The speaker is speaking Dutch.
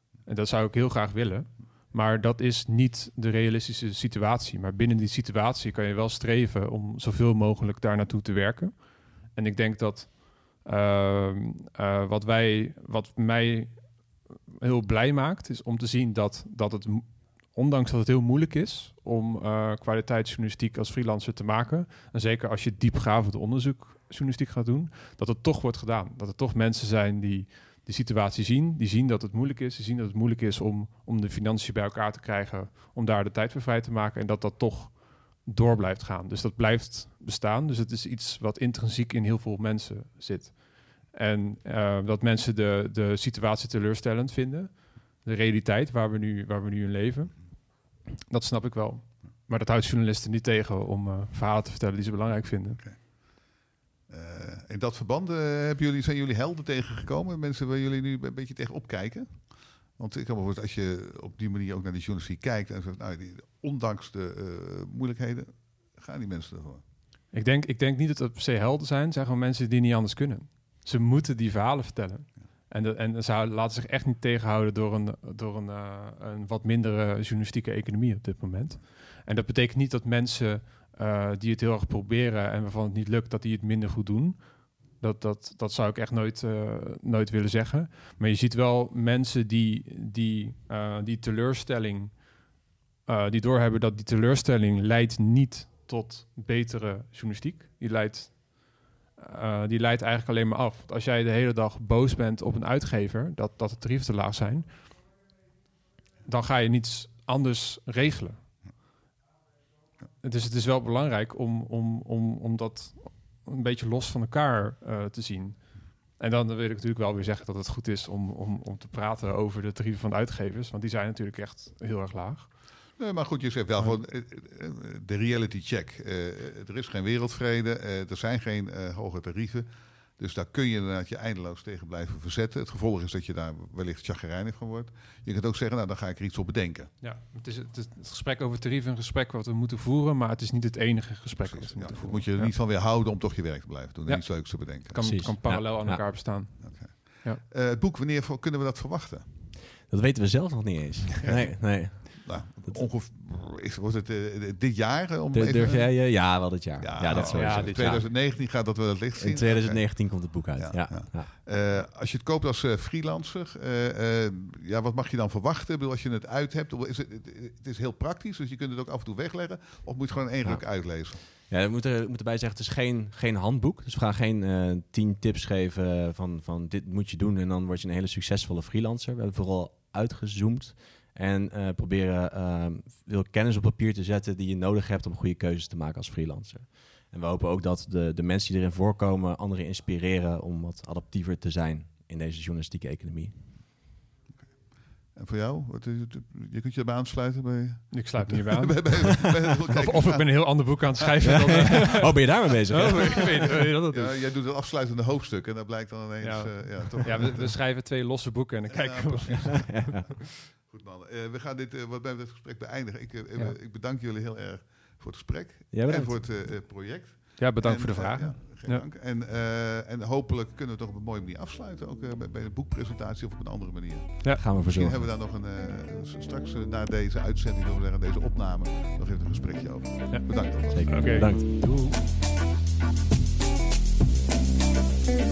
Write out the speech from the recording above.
En dat zou ik heel graag willen. Maar dat is niet de realistische situatie. Maar binnen die situatie kan je wel streven om zoveel mogelijk daar naartoe te werken. En ik denk dat ehm, eh, wat, wij, wat mij heel blij maakt, is om te zien dat, dat het, ondanks dat het heel moeilijk is om eh kwaliteitsjournalistiek als freelancer te maken, en zeker als je diepgravend onderzoekjournalistiek gaat doen, dat het toch wordt gedaan. Dat er toch mensen zijn die de situatie zien, die zien dat het moeilijk is, die zien dat het moeilijk is om, om de financiën bij elkaar te krijgen, om daar de tijd voor vrij te maken, en dat dat toch door blijft gaan. Dus dat blijft bestaan. Dus het is iets wat intrinsiek in heel veel mensen zit. En eh, dat mensen de, de situatie teleurstellend vinden, de realiteit waar we, nu, waar we nu in leven, dat snap ik wel. Maar dat houdt journalisten niet tegen om eh, verhalen te vertellen die ze belangrijk vinden. Eh, in dat verband hebben jullie, zijn jullie helden tegengekomen? Mensen waar jullie nu een beetje tegen opkijken? Want ik kan me voorstellen, als je op die manier ook naar de journalistiek kijkt en zegt, nou, die, ondanks de moeilijkheden, gaan die mensen ervoor. Ik denk, ik denk niet dat het per se helden zijn. Het zijn gewoon mensen die niet anders kunnen. Ze moeten die verhalen vertellen. En, de, en ze laten zich echt niet tegenhouden door een, door een, eh, een wat mindere journalistieke economie op dit moment. En dat betekent niet dat mensen eh, die het heel erg proberen en waarvan het niet lukt, dat die het minder goed doen. Dat, dat, dat zou ik echt nooit, eh, nooit willen zeggen. Maar je ziet wel mensen die die, die teleurstelling, die doorhebben dat die teleurstelling leidt niet tot betere journalistiek. Die leidt, eh, die leidt eigenlijk alleen maar af. Want als jij de hele dag boos bent op een uitgever dat, dat de tarieven te laag zijn, dan ga je niets anders regelen. Dus het is wel belangrijk om, om, om, om dat een beetje los van elkaar eh, te zien. En dan wil ik natuurlijk wel weer zeggen dat het goed is om, om, om te praten over de tarieven van de uitgevers. Want die zijn natuurlijk echt heel erg laag. Nee, maar goed, je zegt wel gewoon eh, eh, de reality check. Eh, er is geen wereldvrede, eh, er zijn geen eh, hoge tarieven. Dus daar kun je inderdaad je eindeloos tegen blijven verzetten. Het gevolg is dat je daar wellicht chagrijnig van wordt. Je kunt ook zeggen, nou dan ga ik er iets op bedenken. Ja, het is het, is het gesprek over tarieven, een gesprek wat we moeten voeren, maar het is niet het enige gesprek Precies. wat we Ja, voeren. moet je er Ja. niet van weer houden om toch je werk te blijven doen. En Ja. iets leuks te bedenken. Het kan, kan parallel Ja. aan Ja. elkaar bestaan. Eh, het boek, wanneer kunnen we dat verwachten? Dat weten we zelf nog niet eens. Nee, nee. Nou, ongeveer, wordt het eh, dit jaar? eh, Om even- durf jij? Ja, wel dit jaar. Ja, dat sowieso. ja, in dit 2019 gaat dat wel het licht zien. In 2019 komt het boek uit. Ja. Eh, als je het koopt als eh, freelancer, eh, eh, ja, wat mag je dan verwachten? Ik bedoel, als je het uit hebt, is het, het is heel praktisch, dus je kunt het ook af en toe wegleggen. Of moet je gewoon één ruk uitlezen? Ja, we moeten, we moeten bij zeggen, het is geen, geen handboek. Dus we gaan geen eh, tien tips geven van, van dit moet je doen en dan word je een hele succesvolle freelancer. We hebben vooral uitgezoomd en eh, proberen eh, veel kennis op papier te zetten die je nodig hebt om goede keuzes te maken als freelancer. En we hopen ook dat de, de mensen die erin voorkomen anderen inspireren om wat adaptiever te zijn in deze journalistieke economie. En voor jou? Wat? Je kunt je erbij aansluiten bij... Ik sluit me hierbij aan. bij- bij- bij- Of, of ik ben een heel ander boek aan het schrijven. Dan, eh, Oh, ben je daarmee bezig? oh, ik weet, weet dat Ja, is. jij doet het afsluitende hoofdstuk en dat blijkt dan ineens... Ja. eh, ja, toch Ja, we, we schrijven twee losse boeken en dan kijken Ja, we. Precies. Goed man, Eh, we gaan dit, eh, wat mij betreft, gesprek beëindigen. Ik, eh, Ja. ik bedank jullie heel erg voor het gesprek Ja, en voor het project. Ja, bedankt En, voor de vragen. ja, geen Ja. dank. En, eh, en hopelijk kunnen we het toch op een mooie manier afsluiten. Ook bij, bij de boekpresentatie of op een andere manier. Gaan we Misschien hebben we daar nog een, eh, straks na deze uitzending, we zeggen, deze opname, nog even een gesprekje over. Ja. Bedankt alvast. Zeker. Oké. Bedankt.